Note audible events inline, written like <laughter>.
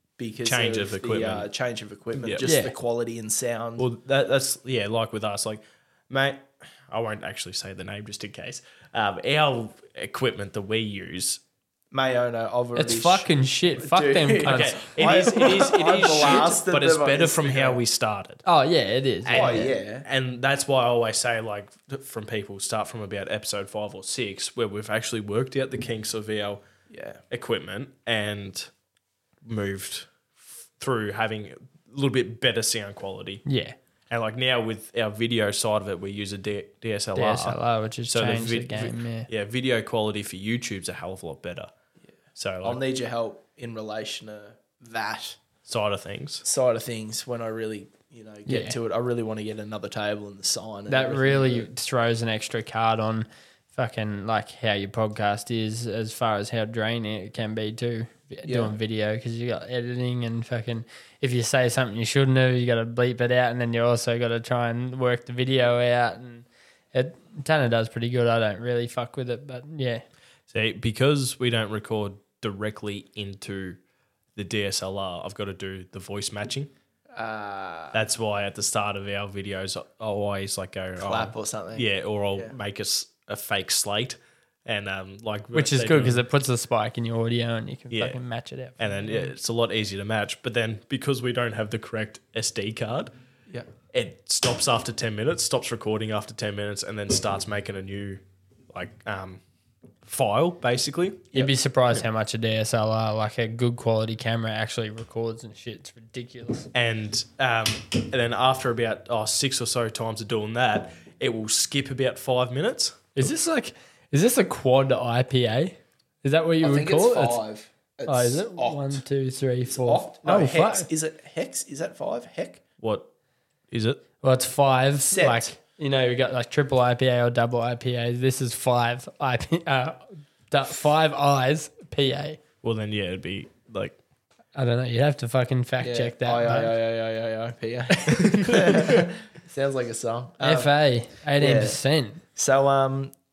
because Change of the, equipment. uh, change of equipment, Yep. just Yeah. the quality and sound. Well, that, that's yeah, like with us, like mate, I won't actually say the name just in case. Um, our equipment that we use, Mayona, I've already It's fucking shit. Fuck <laughs> Dude. them cunts. okay, it I- is, it is, <laughs> it I is shit, blasted but it's them on better from how Instagram. we started. Oh yeah, it is. Oh Yeah. yeah, And that's why I always say, like, from people start from about episode five or six, where we've actually worked out the kinks of our yeah. equipment and moved through having a little bit better sound quality. yeah. And like now with our video side of it, we use a D- DSLR. DSLR, which has So the oh, changed the, vid- game. vi- yeah. video quality for YouTube's a hell of a lot better. So I'll like need your help in relation to that side of things. side of things when I really you know, get Yeah. to it. I really want to get another table and the sign. And That everything. really throws an extra card on fucking like how your podcast is as far as how draining it can be too v- doing video because you got editing and fucking if you say something you shouldn't have you got to bleep it out and then you also got to try and work the video out and it Tanner does pretty good I don't really fuck with it but yeah See, because we don't record directly into the DSLR, I've got to do the voice matching. That's why at the start of our videos, I always like go clap oh, or something. yeah, or I'll make us a fake slate, and um, like which is they good do- because it puts a spike in your audio and you can Yeah. fucking match it out and then yeah, it's a lot easier to match. But then because we don't have the correct SD card, yeah. it stops after 10 minutes, stops recording after 10 minutes, and then starts making a new like um, file basically. You'd be surprised how much a DSLR, like a good quality camera, actually records and shit. It's ridiculous. And, um, and then after about oh, six or so times of doing that, it will skip about five minutes. Is this like, is this a quad IPA? Is that what you I would think call it's it? five. It's oh, is it opt. one, two, three, four? Opt? No, oh, hex. fuck. Is it hex? Is that five? Heck. What is it? Well, it's five. Set. Like you know, you got like triple IPA or double IPA. This is five IP, uh, du- five eyes PA. Well, then, yeah, it'd be like, I don't know. You'd have to fucking fact check that. I, but- Sounds like a song. Um, FA eighteen percent. so, um,